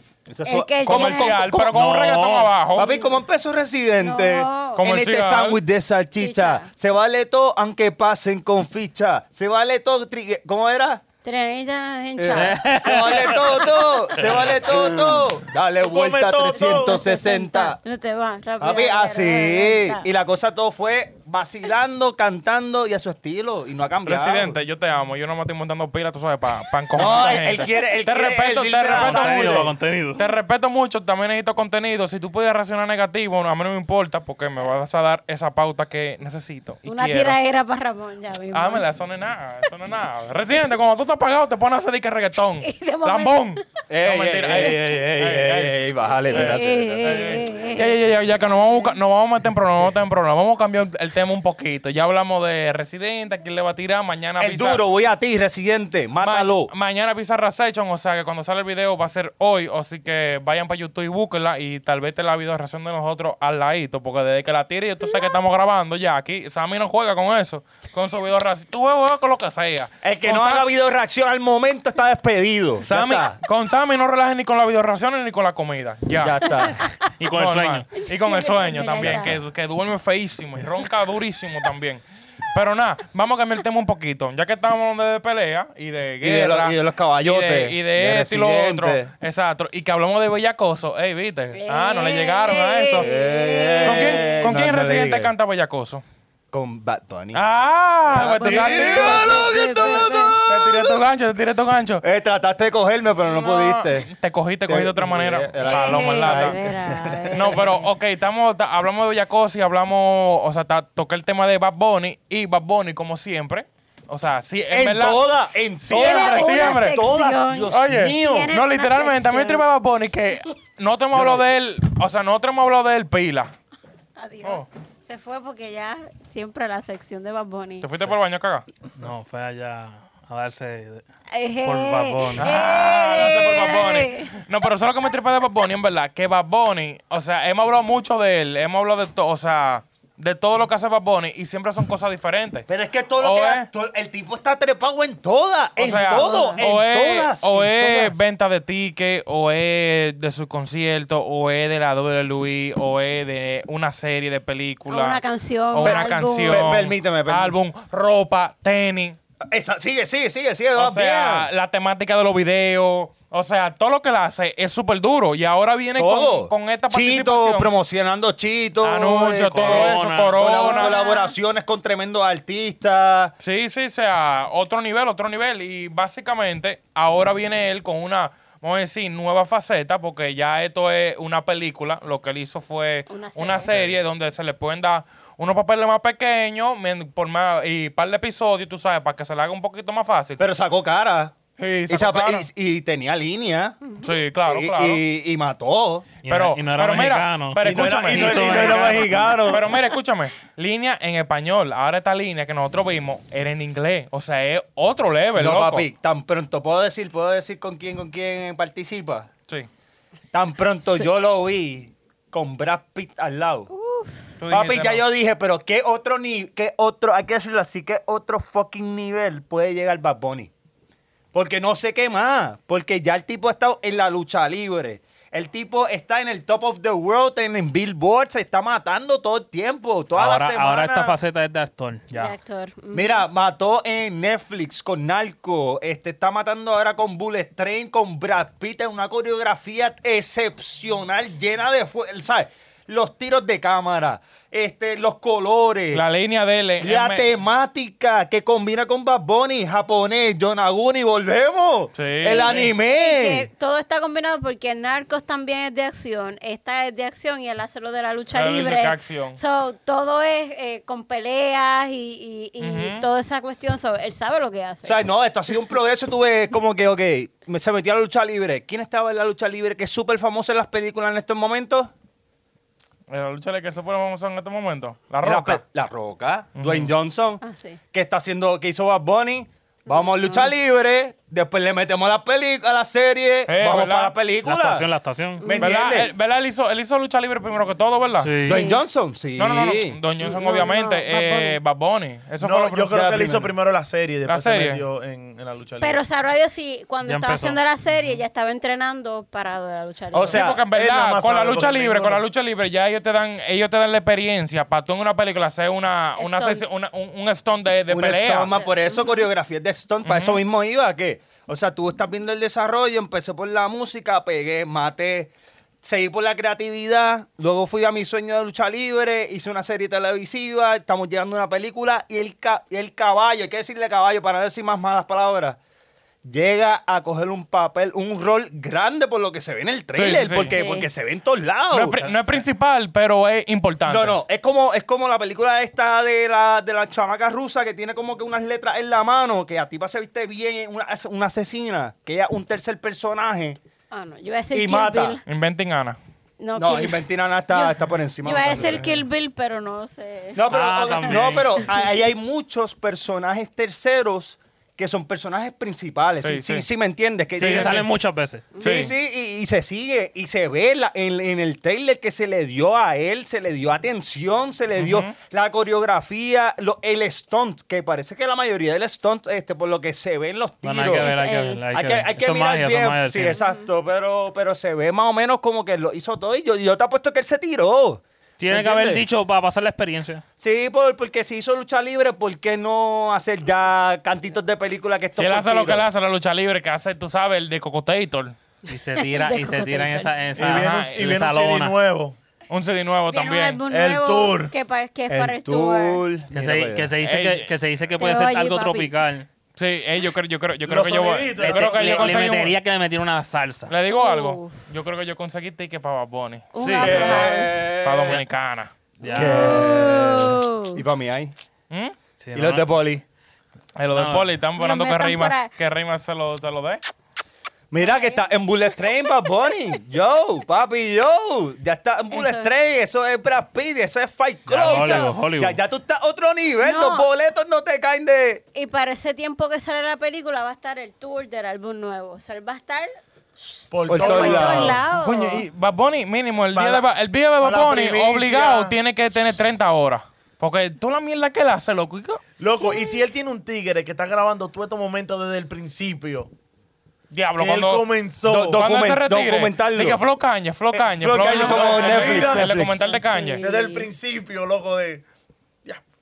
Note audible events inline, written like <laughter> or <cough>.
Eso es- El que él Comercial, tiene- pero con un No. reggaetón abajo. Papi, como empezó Residente, No. en este Comercial. sándwich de salchicha, Chicha. se vale todo aunque pasen con ficha, se vale todo, tri- ¿cómo era? Trinidad en Eh, chat. se <laughs> vale todo, todo, se vale todo, todo. Dale vuelta todo, todo. 360. No te va, rápido. Papi, así. rápido. Y la cosa todo fue vacilando, cantando y a su estilo, y no ha cambiado. Presidente, yo te amo. Yo no me estoy montando pila, tú sabes, para pa encojonar No, a él, esta él gente. quiere, él te quiere respeto, el te build respeto drama. Contenido, mucho. contenido. Te respeto mucho, también necesito contenido. Si tú puedes reaccionar negativo, no, a mí no me importa porque me vas a dar esa pauta que necesito. Y Una quiero. Ah, tiraera para Ramón ya mismo. Hámela, eso no es nada, eso no es nada. Residente, cuando tú estás pagado, te pones a hacer de que <laughs> reggaetón. Y de momento- Lambón. Ey, no, ey, mentira. ey, Ey, ey, ey, ey, ey, ey, bájale, Eh, espérate. eh, eh, eh, eh. Ya, ya, ya, ya, ya que nos vamos, a buscar- nos vamos a meter en problemas, vamos a meter en problemas. Vamos a cambiar el tema un poquito. Ya hablamos de Residente, a quién le va a tirar, mañana El Bizarra- duro, voy a ti, residente, ma- mátalo. mañana Pizarra Session, o sea que cuando sale el video va a ser hoy, así que vayan para YouTube y búsquenla y tal vez te la video reacción de nosotros al ladito, porque desde que la tire, tú sabes que estamos grabando ya aquí. Sammy no juega con eso, con su video reacción. Tú juegas con lo que sea. El que Con no Sa- haga video reacción al momento está despedido. Ya Sammy- está. con Sammy no relajes ni con las video reacciones ni con la comida. Ya. Ya está. Y con el Normal. sueño. Y con el sueño Ya también, está. que, que duerme feísimo y ronca durísimo también. Pero nada, vamos a cambiar el tema un poquito. Ya que estamos de pelea y de Y de lo- guerra. y de los caballotes, Y de, y de de esto y lo otro. Residente. Exacto. Y que hablamos de bellacoso. Ey, viste. Ah, no le llegaron a eso. Ey, ¿Con quién, ey, con no, quién no le Residente digas. canta bellacoso? Con Bad Bunny. Ah, pues te Bad Bunny. tiraste- que está te tiré tu gancho, te tiré tu gancho. Eh, trataste de cogerme, pero no, pudiste. Te cogí, te cogí de otra manera. Era- Paloma en lata. Era- No, pero, ok, estamos, ta- hablamos de Bellacosi, hablamos, o sea, ta- toqué el tema de Bad Bunny y Bad Bunny, como siempre. O sea, sí, en, En verdad. toda, en Siempre, todas, siempre. todas, Dios Oye, mío. Tiene- no, una literalmente, también sección. tema Bad Bunny que no te hemos hablado de él, o sea, no te hemos hablado de él pila. Adiós. Oh. Se fue porque ya siempre la sección de Bad Bunny. ¿Te fuiste por el baño, caga? No, fue allá a darse. de- Ejé. Por Bad eh. Bunny. Ah, no sé por Bad Ey. Bunny. No, pero solo que me tripa de Bad Bunny, en verdad, que Bad Bunny, o sea, hemos hablado mucho de él, hemos hablado de todo, o sea, de todo lo que hace Bad Bunny y siempre son cosas diferentes. Pero es que todo lo O que es- ha- todo- el tipo está trepado en todas, O en sea, todo, en o es, todas. O en es todas. venta de tickets, o es de sus conciertos, o es de la WWE, o es de una serie de películas. O una canción, O una álbum. canción. Per- permíteme, permíteme. Álbum, ropa, tenis. Esa- sigue, sigue, sigue, sigue, O va sea, bien. la temática de los videos. O sea, todo lo que le hace es súper duro. Y ahora viene con, Todo. con esta Chito, participación. promocionando Chito. Anuncios, eh, todo Corona. eso, colab- corona. Colaboraciones con tremendos artistas. Sí, sí, o sea, otro nivel, otro nivel. Y básicamente ahora viene él con una, vamos a decir, nueva faceta, porque ya esto es una película. Lo que él hizo fue una Una serie, serie. donde se le pueden dar unos papeles más pequeños men- por más, y par de episodios, tú sabes, para que se le haga un poquito más fácil. Pero sacó cara. Sí, y, sacó sape- cara. y- y tenía línea. sí, claro, y, claro. y- y mató. Y pero, no- y no era pero mexicano. mira, pero Y no era- escúchame. y no- y Hizo no era mexicano. mexicano. Pero mira, escúchame, línea en español. Ahora esta línea que nosotros vimos era en inglés. O sea, es otro level, No, loco. papi, tan pronto puedo decir, puedo decir con quién, con quién participa. Sí. Tan pronto yo lo vi con Brad Pitt al lado. Tú Papi, dijiste, ya no. yo dije, pero qué otro ni qué otro, hay que decirlo así, qué otro fucking nivel puede llegar Bad Bunny. Porque no sé qué más, porque ya el tipo ha estado en la lucha libre. El tipo está en el top of the world, en, en Billboard, se está matando todo el tiempo, toda la Ahora, semana. ahora esta faceta es de actor. De Ya. actor. Mm. Mira, mató en Netflix con Narco, este está matando ahora con Bullet Train, con Brad Pitt, en una coreografía excepcional, llena de fuerza, ¿sabes? Los tiros de cámara, este, los colores. La línea de él. es- La es me- temática que combina con Bad Bunny, japonés, Yonaguni, volvemos. Sí. El Que anime. todo está combinado porque Narcos también es de acción, esta es de acción y él hace lo de la lucha Claro, dice libre. que acción. So, todo es eh, con peleas y, y- y toda esa cuestión. So, él sabe lo que hace. O sea, no, esto ha sido un progreso. Tú ves como que, ok, me- se metió a la lucha libre. ¿Quién estaba en la lucha libre que es súper famosa en las películas en estos momentos? La lucha de Eh, que se pone famoso en este momento. La Era roca. Pe- La Roca, Dwayne Johnson, Ah, sí. que está haciendo, que hizo Bad Bunny. Vamos a lucha libre. Después le metemos a la película, a la serie, Eh, vamos ¿verdad? para la La película. actuación, la actuación. ¿Me ¿Verdad? entiendes? Él, ¿verdad? Él hizo, él hizo lucha libre primero que todo, ¿verdad? Sí. Dwayne Johnson, sí. No, no, no, no. Don Johnson, No, obviamente. no, Bad eh, Bad Bunny. Eso fue No, lo yo primero. creo Ya, que él hizo primero. primero la serie y después serie. se metió en, en la lucha libre. Pero sabrá Dios si cuando Ya estaba empezó. haciendo la serie ya estaba entrenando para la lucha libre. O sea, Sí, porque en él nada verdad, más con la sabe, lucha porque libre, con la ninguno- lucha libre, ya ellos te dan, ellos te dan la experiencia para tú en una película hacer una, una, Stunt. sesi- una- un, un stunt de, de un pelea. stunt, ma, por eso coreografía de stunt, para eso mismo iba, que, o sea, tú estás viendo el desarrollo, empecé por la música, pegué, maté, seguí por la creatividad, luego fui a mi sueño de lucha libre, hice una serie televisiva, estamos llegando a una película, y el, ca- y el caballo, hay que decirle caballo para no decir más malas palabras, llega a coger un papel, un rol grande por lo que se ve en el trailer, sí, sí. Porque, Sí. porque se ve en todos lados. No es, pri- no es principal, pero es importante. No, no, es como, es como la película esta de la, de la chamaca rusa que tiene como que unas letras en la mano, que a tipa se viste bien, una, una asesina, que ella es un tercer personaje. Ah, no, yo iba a decir Y Kill mata. Bill. Inventing Ana. No, No, Kill- Inventina está, Yo- está por encima. Yo iba a bastante. decir Kill Bill, pero no sé. No, pero, Ah, o- también. no, pero ahí hay muchos personajes terceros que son personajes principales. Sí, Sí, sí, sí. sí, me entiendes. Que Sí, que salen muchas veces. Sí, sí, y, y se sigue, y se ve la- en, en el trailer que se le dio a él, se le dio atención, se le dio la coreografía, lo- el stunt, que parece que la mayoría del stunt, este, por lo que se ve en los No, tiros. no, hay que ver, hay Es que él. ver. Hay Hay que ver. hay que Eso es mirar magia, eso es bien. magia del sí, cine. exacto, pero, pero se ve más o menos como que lo hizo todo y yo, yo te apuesto que él se tiró. Tiene que ¿Entiendes? haber dicho para pasar la experiencia. Sí, por- porque si hizo lucha libre, ¿por qué no hacer ya cantitos de película que esto Si él por hace lo que tiro? él hace, la lucha libre, que hace, tú sabes, el de Cocotator. Y se tira, y se tira en esa, en y esa, viene, un- ajá, y en viene esa un CD lona. nuevo. Un CD nuevo Tiene un también. álbum El nuevo tour. Que, pa- que es para El el tour. tool. Que Mira se, para que allá. se dice Ey. que, que se dice que Te puede veo ser allí, algo papi. tropical. Sí, eh, yo creo, yo creo, yo creo Los que yo voy. soniditos. Yo Le, creo te- que le- yo le conseguí un- metería que le metiera una salsa. ¿Le digo algo? Uf. Yo creo que yo conseguí ticket para Bad Bunny. Un Sí. Afro House. Eh. Para Dominicana. Ya. Uh. Y para mí hay. ¿Mm? Sí, Y no, los no. de poli. Eh, lo del No. poli, están esperando que metan por rimas, ahí. que rimas se lo, te lo dé. Mira que está en Bullet Train, Bad Bunny. Yo, papi, yo. Ya está en Bullet Eso es. Train. Eso es Brad Pitt. Eso es Fight Club. Hollywood, Hollywood. Ya, ya tú estás a otro nivel. No. Los boletos no te caen de... Y para ese tiempo que sale la película va a estar el tour del álbum nuevo. O sea, él va a estar Por, Por todos todos por todos lados. lados. Coño, y Bad Bunny, mínimo, el Para día de, Ba- el día de para Bad la Bunny, primicia. obligado, tiene que tener 30 horas. Porque tú la mierda que él hace, loco. ¿y qué? Loco, y si él tiene un tigre que está grabando todo estos momentos desde el principio, Diablo, que él cuando... comenzó. Do- do- cuando él se document- retire, documentarlo. Diga, Flow Caña, Flow Caña. Flow Flow Caña, Caña, como el- Netflix, El Netflix. documental de Caña. Sí. desde el principio, loco, de. Ya,